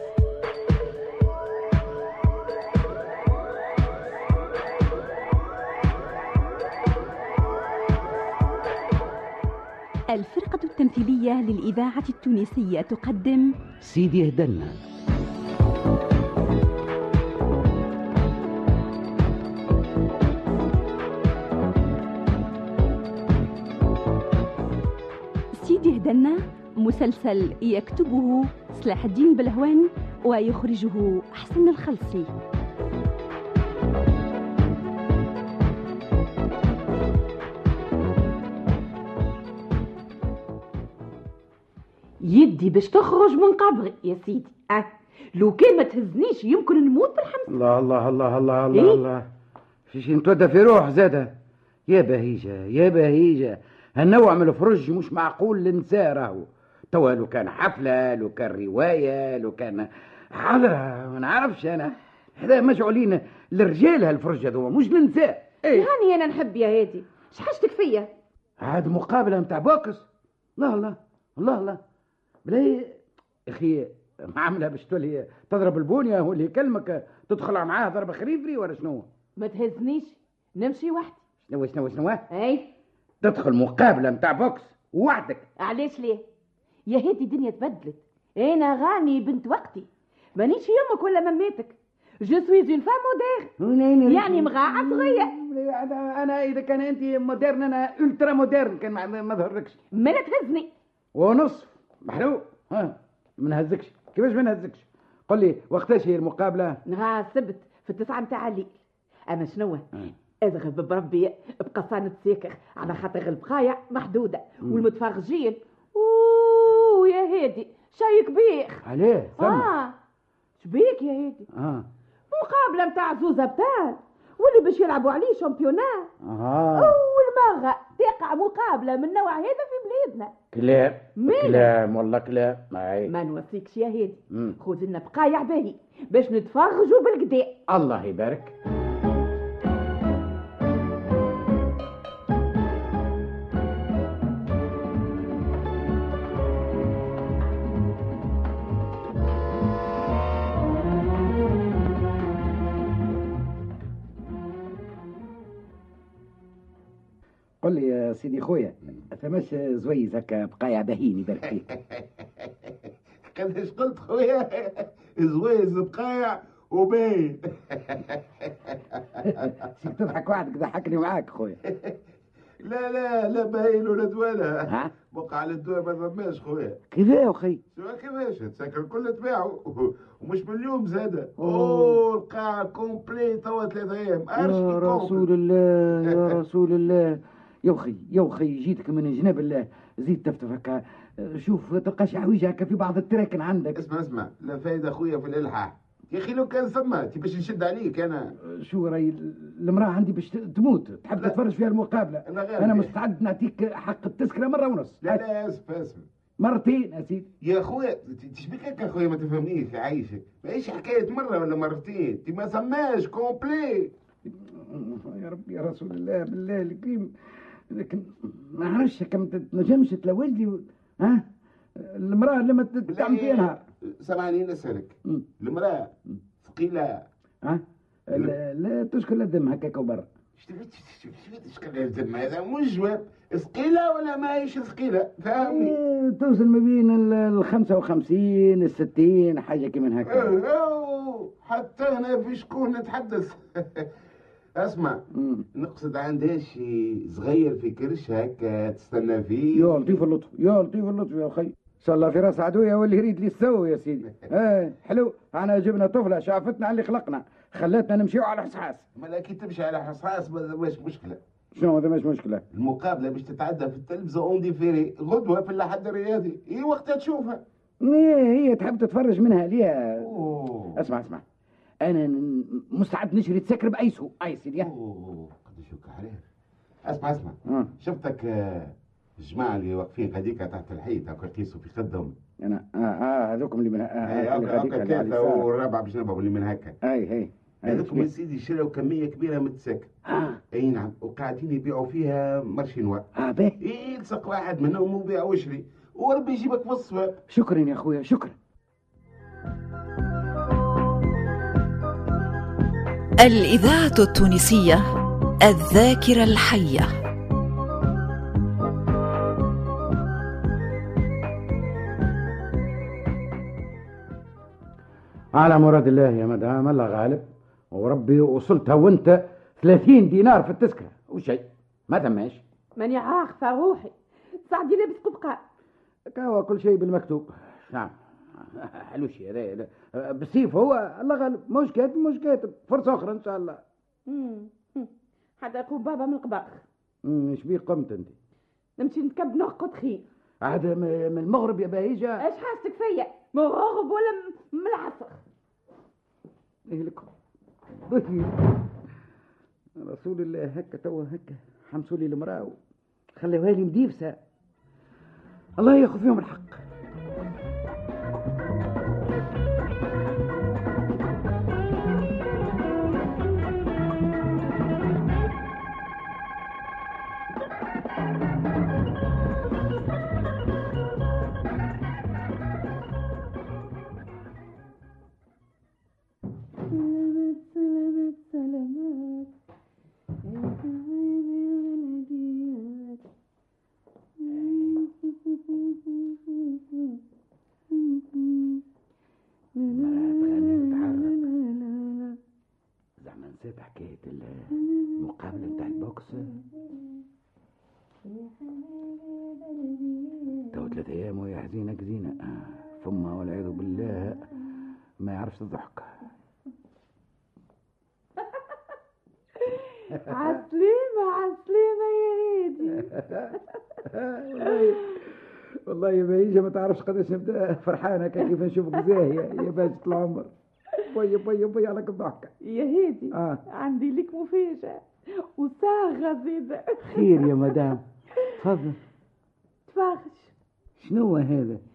الفرقة التمثيلية للإذاعة التونسية تقدم سيدي هدلنا هدنا مسلسل يكتبه صلاح الدين بلهوان ويخرجه حسن الخلصي يدي باش تخرج من قبري يا سيدي. أه. لو كان ما تهزنيش يمكن نموت بالحمس. الله الله الله الله الله إيه؟ الله. فيش نتودى في روح زادة. يا بهيجة يا بهيجة. هالنوع من الفرج مش معقول ننساه راهو. توا لو كان حفلة لو كان رواية لو كان حضرة ما نعرفش أنا. هذا مجعولين للرجال هالفرج هذوما مش ننساه إيه. هاني أنا نحب يا هادي. شحشتك فيا؟ هاد مقابلة متاع بوكس الله الله الله الله. بلاي أخي معاملة باش تولي تضرب البونية هو اللي يكلمك تدخل معاه ضربة خريفري ولا شنو؟ ما تهزنيش. نمشي وحدي. شنو شنو شنو؟ أي. تدخل مقابلة متاع بوكس وحدك علاش ليه؟ يا هادي الدنيا تبدلت. أنا غاني بنت وقتي. مانيش يمك ولا مماتك. جو سويز اون فام مودير يعني مغاعة صغيرة. أنا أنا إذا كان أنت مودرن أنا الترا مودرن كان ما- ما ظهرلكش ما لا تهزني. ونصف محلو ها ما نهزكش. كيفاش ما نهزكش؟ قل لي وقتاش هي المقابلة؟ نهار السبت في التسعة متاع الليل. أما شنو؟ اذهب بربي بقصانة ساكر على خاطر البقايع محدودة والمتفرجين. أوه يا هادي شي كبير عليه ثم آه شبيك يا هادي. آه. مقابلة متاع زوزة بتال واللي باش يلعبوا عليه شامبيونا آه أول مرة تقع مقابلة من نوع هذا في بلادنا. كلام؟ كلام والله كلام. ما نوصيكش يا هادي. خذ لنا بقايع باهي باش نتفرجوا بالقدا. الله يبارك. قل لي يا سيدي خويا ثماش زويز هكا بقايع باهين يبارك فيك قداش قلت خويا؟ زويز بقايع وباين تضحك وحدك ضحكني معاك خويا. لا لا لا باين ولا دوالة ها؟ بقى على الدواء ما ثماش خويا. يا أخي؟ سوا كيفاش؟ تسكر الكل تباعه ومش باليوم زاد أوه. أوه القاعة كومبلي توا ثلاثة أيام. يا رسول الله يا رسول الله. يا أخي يا أخي جيتك من جناب الله زيد تفتف هكا. شوف تلقى شي حويجه هكا في بعض التراكن عندك. اسمع اسمع. لا فايدة خويا في الإلحاح. يا أخي لو كان ثم تي باش نشد عليك أنا. شو راي المرأة عندي باش تموت تحب. تتفرج فيها المقابلة. لا غير أنا. مستعد نعطيك حق التذكرة مرة ونص. لا لا اسف اسف مرتين يا سيدي. يا خويا تشبيك هكا خويا ما تفهمنيش عايشك. ماهيش حكاية مرة ولا مرتين؟ تي ما سماش كومبلي. يا رب يا رسول الله بالله الكريم. لكن ما عرفش كم تنجمش تلوج لي ها؟ المرأة لما تعمل فيها. نهار سامعني نسالك. المرأة ثقيلة. ها؟ لا, لا تشكل الدم هكاك وبرا. شكون الدم؟ هذا مش جواب. ثقيلة ولا ماهيش ثقيلة؟ فهمني. إيه، توصل ما بين ال- ال 55 ال 60 حاجة كيما هكا. حتى هنا في شكون نتحدث؟ اسمع مم. نقصد عندها شي صغير في كرش هكا تستنى فيه. يا لطيف اللطف يا لطيف اللطف يا أخي. إن شاء الله في راس عدوية واللي يريد لي السو يا سيدي. إيه حلو. أنا جبنا طفلة شافتنا على اللي خلقنا. خلتنا نمشيو على حصحاص ما كي تمشي على حصاص ما مش مشكلة. شنو هذا؟ مش مشكلة. المقابلة باش تتعدى في التلفزة اون ديفيري غدوة في اللحد الرياضي. إي وقتها تشوفها. إيه، هي تحب تتفرج منها ليها. أوه. اسمع اسمع. أنا مستعد نشري تسكر بأي سوق أي سيدي أوه قداش يوك عليه اسمع اسمع. آه. شفتك آه، الجماعة اللي واقفين هذيك تحت الحيط هكا يقيسوا في خدهم. أنا آه آه هذوكم اللي من اي آه هكا هكا ثلاثة. والرابعه باش نبغوا اللي من هكا. أي أي هذوكم يا سيدي شراو كمية كبيرة من التساكن آه. أي نعم. وقاعدين يبيعوا فيها مرشينوا آه باهي يلصق واحد منهم وبيع واشري وربي يجيبك في الصواب شكرا يا أخويا شكرا. الإذاعة التونسية الذاكرة الحية. على مراد الله يا مدام الله غالب. وربي وصلتها وانت 30 دينار في التذكرة وشيء ما تماش ماني عارفة روحي. سعدي لابس قبقان كهو كل شيء بالمكتوب. نعم حلو شيء. بالسيف هو الله غالب. مش كاتب مش كاتب فرصة أخرى إن شاء الله. حتى يقوم بابا من القباخ. إيش بيه قمت أنت؟ نمشي نكب نرقد خير عاد من المغرب يا باهيجة إيش حاستك فيا؟ مغرب ولا من العصر؟ إيه لكم. رسول الله هكا توا هكا. حمسوا لي المرأة. خليوها لي مديفسة. الله ياخذ فيهم الحق. نسيت حكاية المقابلة بتاع البوكس تو ثلاثة أيام وهي حزينة كزينة ثم والعياذ بالله ما يعرفش الضحك. عسليمة عسليمة يا هيدي والله يا بايجة ما تعرفش قداش نبدأ. فرحانة كيف نشوفك زاهية. يا باجة العمر بي بي بي عليك الضحكة يا هيدي آه. عندي لك مفاجأة. وصاغة زيادة. خير يا مدام. تفضل تفاخش شنو هذا؟